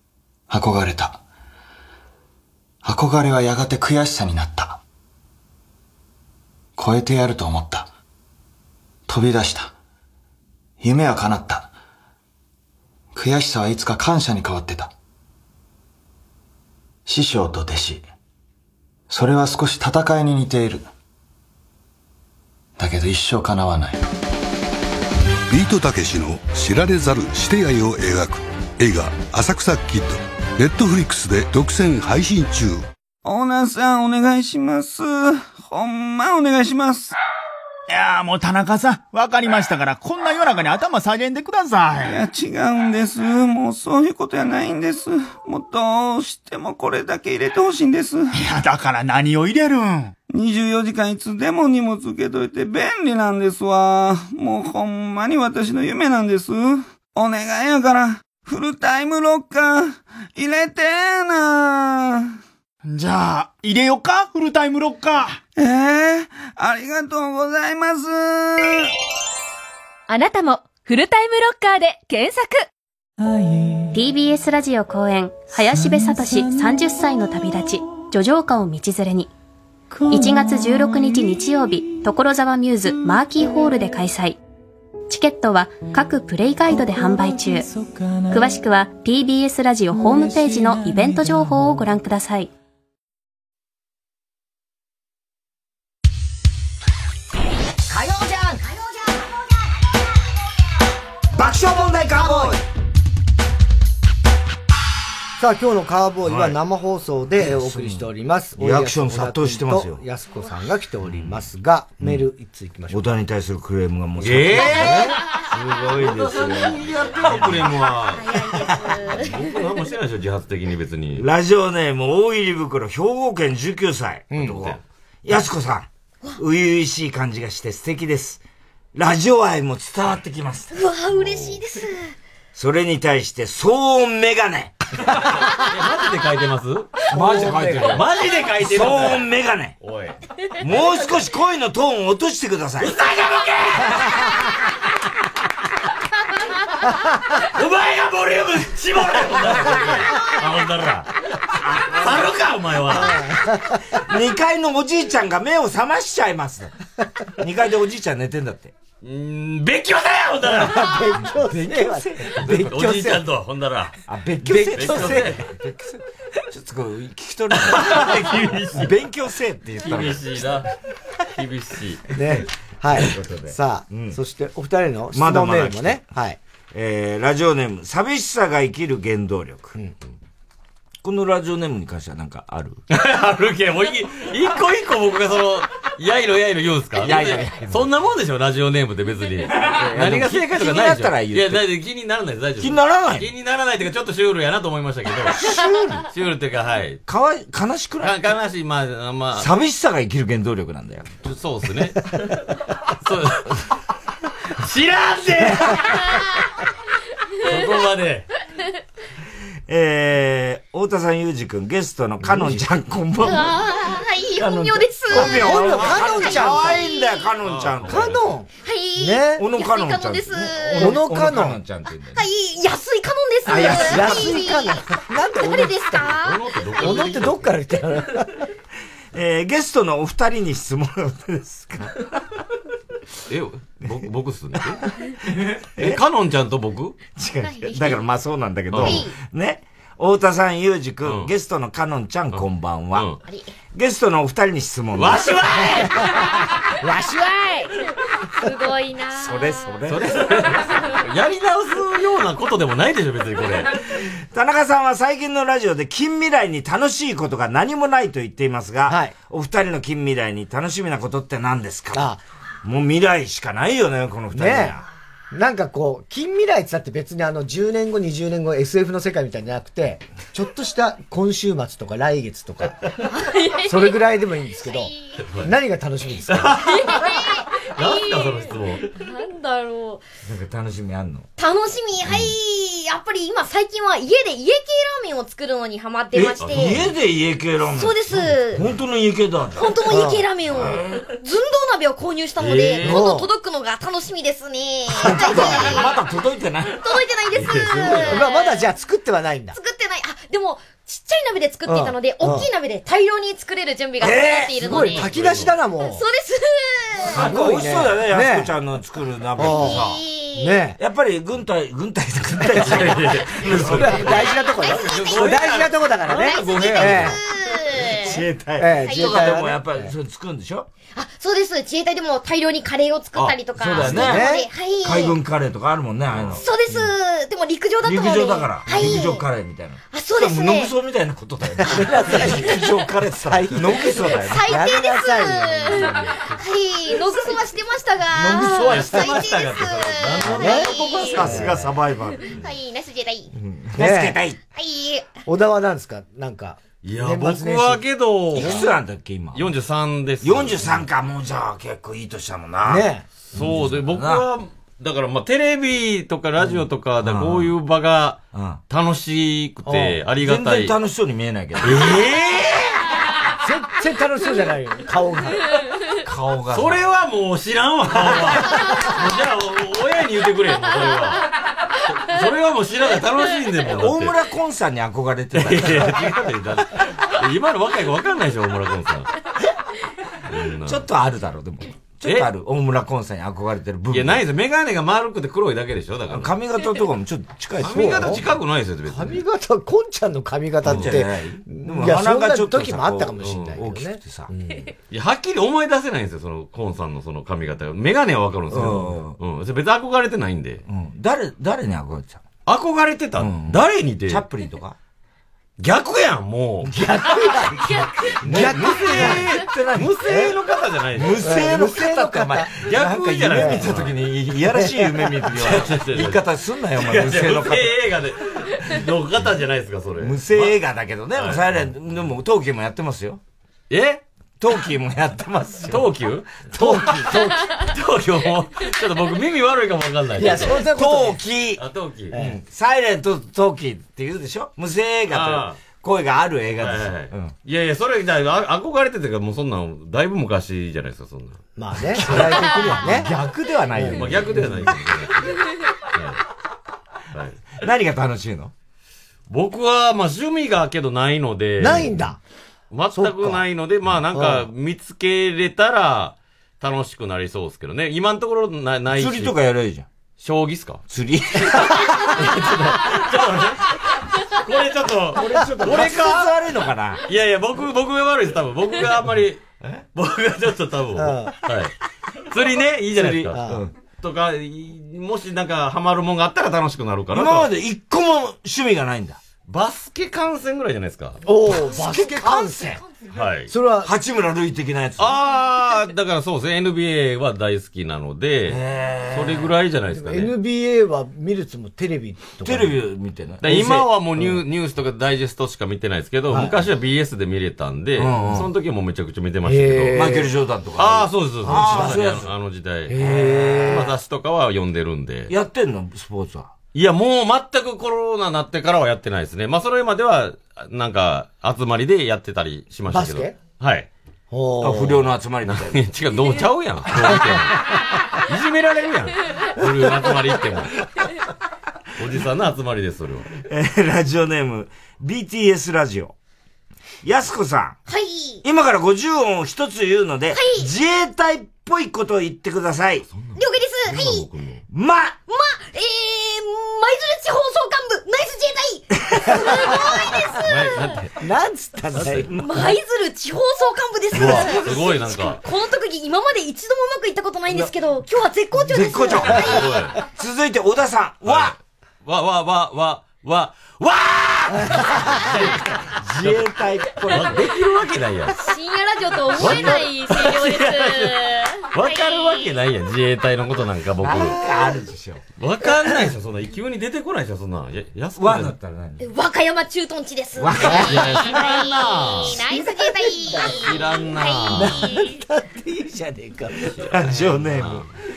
憧れた。憧れはやがて悔しさになった。超えてやると思った。飛び出した。夢は叶った。悔しさはいつか感謝に変わってた。師匠と弟子。それは少し戦いに似ている。だけど一生叶わない。ビートたけしの知られざるして愛を描く映画「浅草キッド」ネットフリックスで独占配信中オーナーさんお願いします。ほんまお願いします。いやーもう田中さん、わかりましたから、こんな夜中に頭下げんでください。いや、違うんです。もうそういうことやないんです。もうどうしてもこれだけ入れてほしいんです。いや、だから何を入れるん ?24 時間いつでも荷物受けといて便利なんですわ。もうほんまに私の夢なんです。お願いやから、フルタイムロッカー、入れてーなじゃあ、入れよかフルタイムロッカー。ええありがとうございます。あなたもフルタイムロッカーで検索 TBS ラジオ公演林部聡30歳の旅立ち叙情歌を道連れに1月16日日曜日所沢ミューズマーキーホールで開催チケットは各プレイガイドで販売中詳しくは TBS ラジオホームページのイベント情報をご覧ください火曜じゃん爆笑問題カーボーイさあ、今日のカーボーイははい生放送でお送りしております。リアクション殺到してますよおやすこさんが来ておりますが、メールいつ行きましょう小か。田に対するクレームがもうえすごいですよ。クレームは。僕何もしてないでしょ、自発的に別に。ラジオネーム、大入り袋、兵庫県19歳。男。やすこさん、初々しい感じがして素敵です。ラジオ愛も伝わってきます。うわあ嬉しいですそれに対して、騒音メガネ。マジで書いてますマジで書いてるマジで書いてる騒音メガネ。おい。もう少し声のトーンを落としてください。お前がボリューム絞れあ、ほんだら。猿か、お前は。 2階のおじいちゃんが目を覚ましちゃいます。2階でおじいちゃん寝てんだって。うん、勉強せえほんだ ら勉強せ勉強せおじいちゃん と、ほんだら。あ、勉強勉せ強せちょっとこう、聞き取れ 厳しないい。勉強せえって言ったら。厳しいな。厳しい。ね。はいということ。でさあ、そしてお二人の質まだ問まメーだルもね。はい。えー、ラジオネーム、寂しさが生きる原動力。このラジオネームに関してはなんかある あるけん、もうい一個一個僕がその、やいろやいろ言うんすかやいろやいそんなもんでしょ、ラジオネームって別に。何が正解とかないでしょ。気になったら言っていや、大丈夫気にならないです、大丈夫。気にならない気にならないというか、ちょっとシュールやなと思いましたけど。シュールシュールっていうか、はい。かわい、悲しくないか悲しい、まあ、まあ。寂しさが生きる原動力なんだよ。そうです ね。そう。知らん ぜそこ まで。えー、太田さん、ゆうじくん、ゲストのかのんちゃん、こんあばんは。あいい本名です本名本名かのんちゃん可愛いんだよ、かのんちゃん。かのんはいね小野かのんちゃ安いかのんです小野かのんはい安いかのんであす安い安いかのなんで誰ですか 小野ってどっから来たの えー、ゲストのお二人に質問ですか え、僕、僕っすね。え、 かのんちゃんと僕違う違う。だからまあそうなんだけどはい、ね。太田さん、ゆうじくん、ゲストのかのんちゃん、こんばんは、ゲストのお二人に質問ですわしはいわしはいすごいなそれそれ。それそれ やり直すようなことでもないでしょ、別にこれ。田中さんは最近のラジオで近未来に楽しいことが何もないと言っていますが、お二人の近未来に楽しみなことって何ですかもう未来しかないよね、この二人は。ねなんかこう、近未来ってだって別にあの10年後、20年後 SF の世界みたいじゃなくて、ちょっとした今週末とか来月とか、それぐらいでもいいんですけど、何が楽しみですか何すか、その質問。なんだろうなんか楽しみあんの楽しみ、はい、やっぱり今最近は家で家系ラーメンを作るのにハマってまして。え家で家系ラーメンそうです。本当の家系だ。本当の家系ラーメンをあ、寸胴鍋を購入したのえで、ー今度届くのが楽しみですね。まだ届いてない。届いてないです。まあまだじゃあ作ってはないんだ。作ってない。あ、でも、ちっちゃい鍋で作っていたので、うん大きい鍋で大量に作れる準備が整っているので。すごい炊き出しだな、もう。そうです。なんか美味しそうだね、ねやすこちゃんの作る鍋もさ。ねやっぱり軍隊、軍隊と 軍隊じゃないそれ大事なとこよ。大事なとこだからね。ごめんえ自衛隊。ええ自衛隊とはねかでもやっぱりそれ作るんでしょあ、そうです。自衛隊でも大量にカレーを作ったりとか。そうだしよていねたので。はい。海軍カレーとかあるもんね、ああいうの。そうです。でも陸上だったの陸で。上だからは。い。陸上カレーみたいな。あ、そうですノグね。ソみたいなことだよね。陸上カレーってさ、ノグソだよね。最低です。やはい。ノグソはしてましたが。ノグソはしてましたがって最低ねです。さすがサバイバル。はい。ナイスジェダイ。ね助けたはい。い。小田はなんですかなんか。いや、年末僕年始はけど、いくつなんだっけ、今。 43です。 43か、もうじゃあ結構いい年だもんな。ねそうで、僕は、だからまあテレビとかラジオとか、だからこういう場が楽しくてありがたい。全然楽しそうに見えないけど。全然楽しそうじゃないよ、顔 が。顔が。それはもう知らんわ。もうじゃあ、親に言ってくれよ、もうそれは。それはもう知らない。楽しいんでもうだって大村コンさんに憧れてた。いやい や違うよだって今の若い子分かんないでしょ、大村君さん。 ちょっとあるだろう、でも。ちょっとある。大村コンさんに憧れてる部分。いや、ないですよ。メガネが丸くて黒いだけでしょだから。髪型とかもちょっと近いし髪型近くないですよ、別に。髪型、こんちゃんの髪型っこんて。ちゃんじゃないいや、そんな時もあったかもしれない。ない。大きくてさ。いや、はっきり思い出せないんですよ、その、コーンさんのその髪型が。メガネはわかるんですけど。うん。別に憧れてないんで。誰、誰に憧れてた憧れてた誰にてチャップリンとか逆やん、もう。 逆逆やん。無声、無声の方じゃない無声の方ってお前、逆じゃないなんか夢見た時に、いやらしい夢見て言い方すんなよ、お前、無声の無。方声映画で、の方じゃないですか、それ。無声映画だけどね、まあサイレンでも、トーキーもやってますよ。えトーキーもやってますよ。東急東急、東東京も、ちょっと僕耳悪いかもわかんない。いやそんなことないキあ、陶器。急。うんサイレント、トーキーって言うでしょ無声映画あという声がある映画ですよはいはいはいいやいや、それ、だあ憧れててか、もうそんなん、だいぶ昔じゃないですか、そんなん。まあね、世代的には ね。逆ではないよ。まあ逆ではないけどね。何が楽しいの僕は、まあ趣味がけどないので。ないんだ。全くないので、まあなんか、見つけれたら、楽しくなりそうですけどね。今のところな、ないし。釣りとかやればいいじゃん。将棋っすか釣りこれちょっと、これちょっと滑舌悪いのかないやいや、僕、僕が悪いです、多分。僕があんまり、僕がちょっと多分、はい。釣りね、いいじゃないです釣りうかん。とか、いもしなんか、ハマるもんがあったら楽しくなるから。今まで一個も趣味がないんだ。バスケ観戦ぐらいじゃないですか。おー、バスケ観戦。はい。それは、八村塁的なやつ。あー、だからそうですね、NBA は大好きなので、それぐらいじゃないですかね。 NBA は見るつもテレビとか。テレビ見てないで今はもうニューニュースとかダイジェストしか見てないですけど、はい昔は BS で見れたんで、うんうんその時はもうめちゃくちゃ見てましたけへーど。マイケルジョーダンとかああ、そうです、そうです。あーまさにあそうのあの時代。へーまあ雑誌とかは読んでるんで。やってんのスポーツは。いや、もう全くコロナになってからはやってないですね。まあ、それまでは、なんか、集まりでやってたりしましたけど。バスケはい。あ不良の集まりみたいな。 違う、どうちゃうや ん。そう言ってもいじめられるやん。不良の集まり行って も。おじさんの集まりです、それは。えーラジオネーム、BTS ラジオ。やすこさん。はい。今から50音を一つ言うので、自衛隊っぽいことを言ってください。了解です。はい。ま、ま、えー、舞鶴地方総監部、ナイス自衛なんつったんだよ。隊舞鶴地方総監部です。うわすごいなんかこの特技、今まで一度もうまくいったことないんですけど、今日は絶好調です。絶好調。続いて小田さん。わ、わ、わ、わ、わ、わ、わ 自衛隊っぽい。できるわけないやん。深夜ラジオと思えない声量です。わかるわけないやん、自衛隊のことなんか僕。あるでしょ。わかんないですよ、そんな。急に出てこないですよ、そんな。や、安くなだったら何和歌山駐屯地です。和歌山いや知らんなはいナイス自衛隊知らんなだっていいじゃねえか。ラジオネーム。